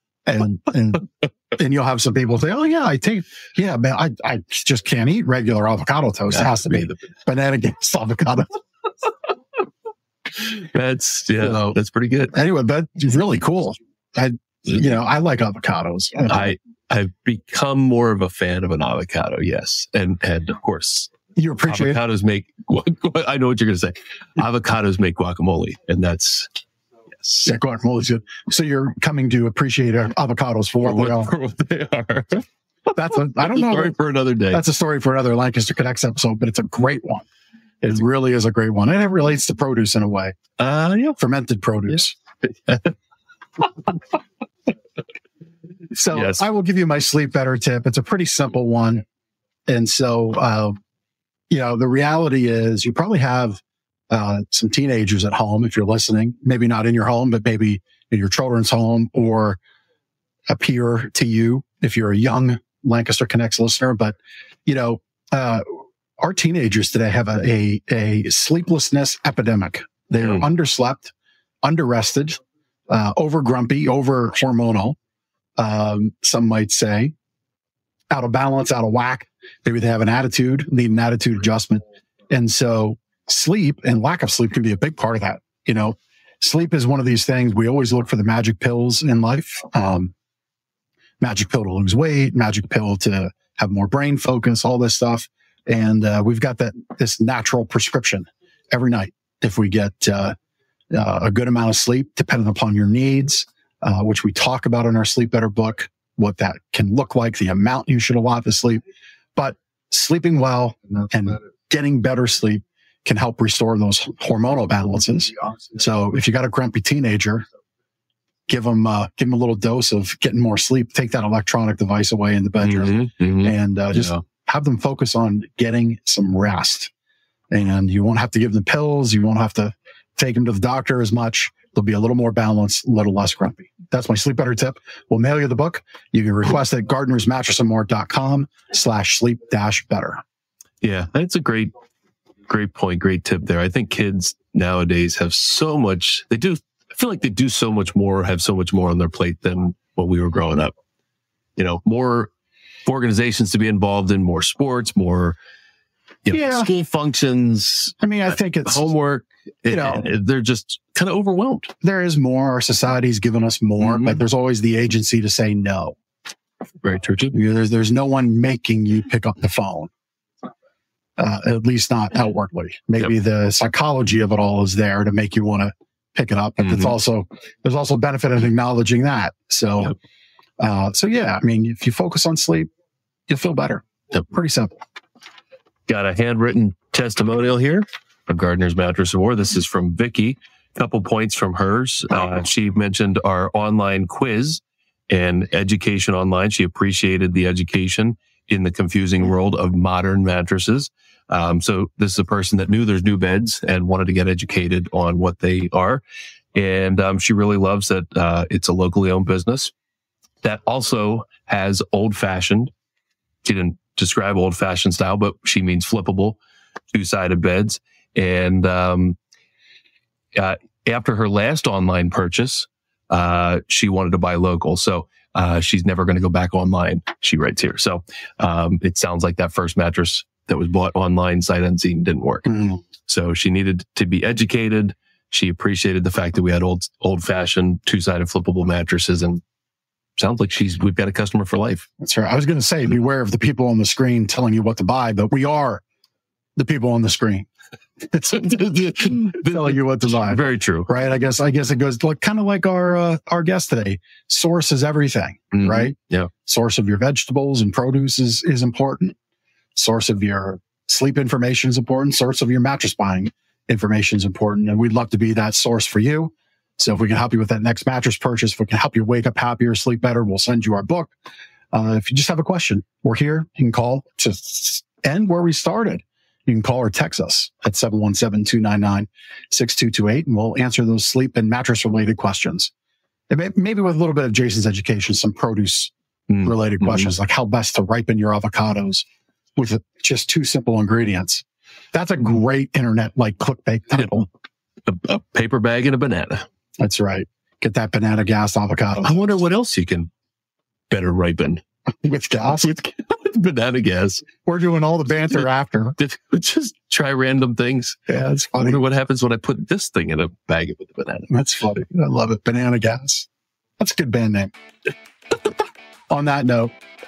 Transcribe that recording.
and and and you'll have some people say, oh yeah, I take yeah, man, I I just can't eat regular avocado toast. It has to be the- banana gas avocado. That's, yeah, that's pretty good. Anyway, but it's really cool. I you know I like avocados. I, I've become more of a fan of an avocado. Yes. And, and of course, you appreciate it. avocados make, I know what you're going to say. Avocados make guacamole and that's, Yeah, guacamole's good. So you're coming to appreciate avocados for For what they what, are. for what they are. That's a, I don't know. Sorry for another day. That's a story for another Lancaster Connects episode, but it's a great one. It really is a great one. And it relates to produce in a way, uh, yeah. fermented produce. So Yes. I will give you my sleep better tip. It's a pretty simple one. And so, uh, you know, the reality is you probably have uh, some teenagers at home if you're listening, maybe not in your home, but maybe in your children's home or a peer to you if you're a young Lancaster Connects listener. But, you know, uh, our teenagers today have a, a, a sleeplessness epidemic. They're Mm. underslept, underrested, uh, over grumpy, over hormonal. Um, some might say out of balance, out of whack. Maybe they have an attitude, need an attitude adjustment. And so sleep and lack of sleep can be a big part of that. You know, sleep is one of these things we always look for the magic pills in life. Um, magic pill to lose weight, magic pill to have more brain focus, all this stuff. And, uh, we've got that, this natural prescription every night. If we get, uh, uh, a good amount of sleep, depending upon your needs, uh, which we talk about in our Sleep Better book, what that can look like, the amount you should allot to sleep. But sleeping well and getting better sleep can help restore those hormonal balances. So if you got a grumpy teenager, give them, uh, give them a little dose of getting more sleep. Take that electronic device away in the bedroom Mhm, mhm. and uh, just Yeah. have them focus on getting some rest. And you won't have to give them pills. You won't have to take them to the doctor as much. They'll be a little more balanced, a little less grumpy. That's my sleep better tip. We'll mail you the book. You can request it at gardnersmattressandmore.com slash sleep dash better. Yeah, that's a great, great point. Great tip there. I think kids nowadays have so much, they do, I feel like they do so much more, have so much more on their plate than when we were growing up. You know, more organizations to be involved in, more sports, more, you know, Yeah. school functions, I mean, I think it's, homework. you know- they're just kind of overwhelmed. there is more. Our society's given us more, Mhm. but there's always the agency to say no. Right, Turchie? There's, there's no one making you pick up the phone. Uh, at least not outwardly. Maybe the psychology of it all is there to make you want to pick it up, but it's Mhm. also, there's also benefit in acknowledging that. So, Yep. uh, so yeah, I mean, if you focus on sleep, you'll feel better. Yep. Pretty simple. Got a handwritten testimonial here from Gardner's Mattress & More. This is from Vicky. A couple points from hers. Uh, she mentioned our online quiz and education online. She appreciated the education in the confusing world of modern mattresses. Um, so this is a person that knew there's new beds and wanted to get educated on what they are. And um, she really loves that uh, it's a locally owned business that also has old fashioned. She didn't describe old fashioned style, but she means flippable two sided beds. And um, uh, after her last online purchase, uh, she wanted to buy local. So uh, she's never going to go back online. She writes here. So um, it sounds like that first mattress that was bought online sight unseen didn't work. Mm. So she needed to be educated. She appreciated the fact that we had old old fashioned two sided flippable mattresses, and sounds like she's we've got a customer for life. That's right. I was going to say, beware of the people on the screen telling you what to buy, but we are the people on the screen. it's telling you what to buy. Very true. Right. I guess, I guess it goes like kind of like our, uh, our guest today. Source is everything, Mhm. right? Yeah. Source of your vegetables and produce is, is important. Source of your sleep information is important. Source of your mattress buying information is important. And we'd love to be that source for you. So if we can help you with that next mattress purchase, if we can help you wake up happier, sleep better, we'll send you our book. Uh, if you just have a question, we're here. You can call to end where we started. You can call or text us at 717-299-6228 and we'll answer those sleep and mattress related questions. May- maybe with a little bit of Jason's education, some produce Mm. related Mhm. questions like how best to ripen your avocados with just two simple ingredients. That's a great internet like clickbait title. A, a paper bag and a banana. That's right. Get that banana gas avocado I wonder what else you can better ripen with gas. with banana gas. We're doing all the banter after. Just try random things. Yeah, that's I funny. wonder what happens when I put this thing in a bag with the banana. That's funny. I love it. Banana gas. That's a good band name. On that note,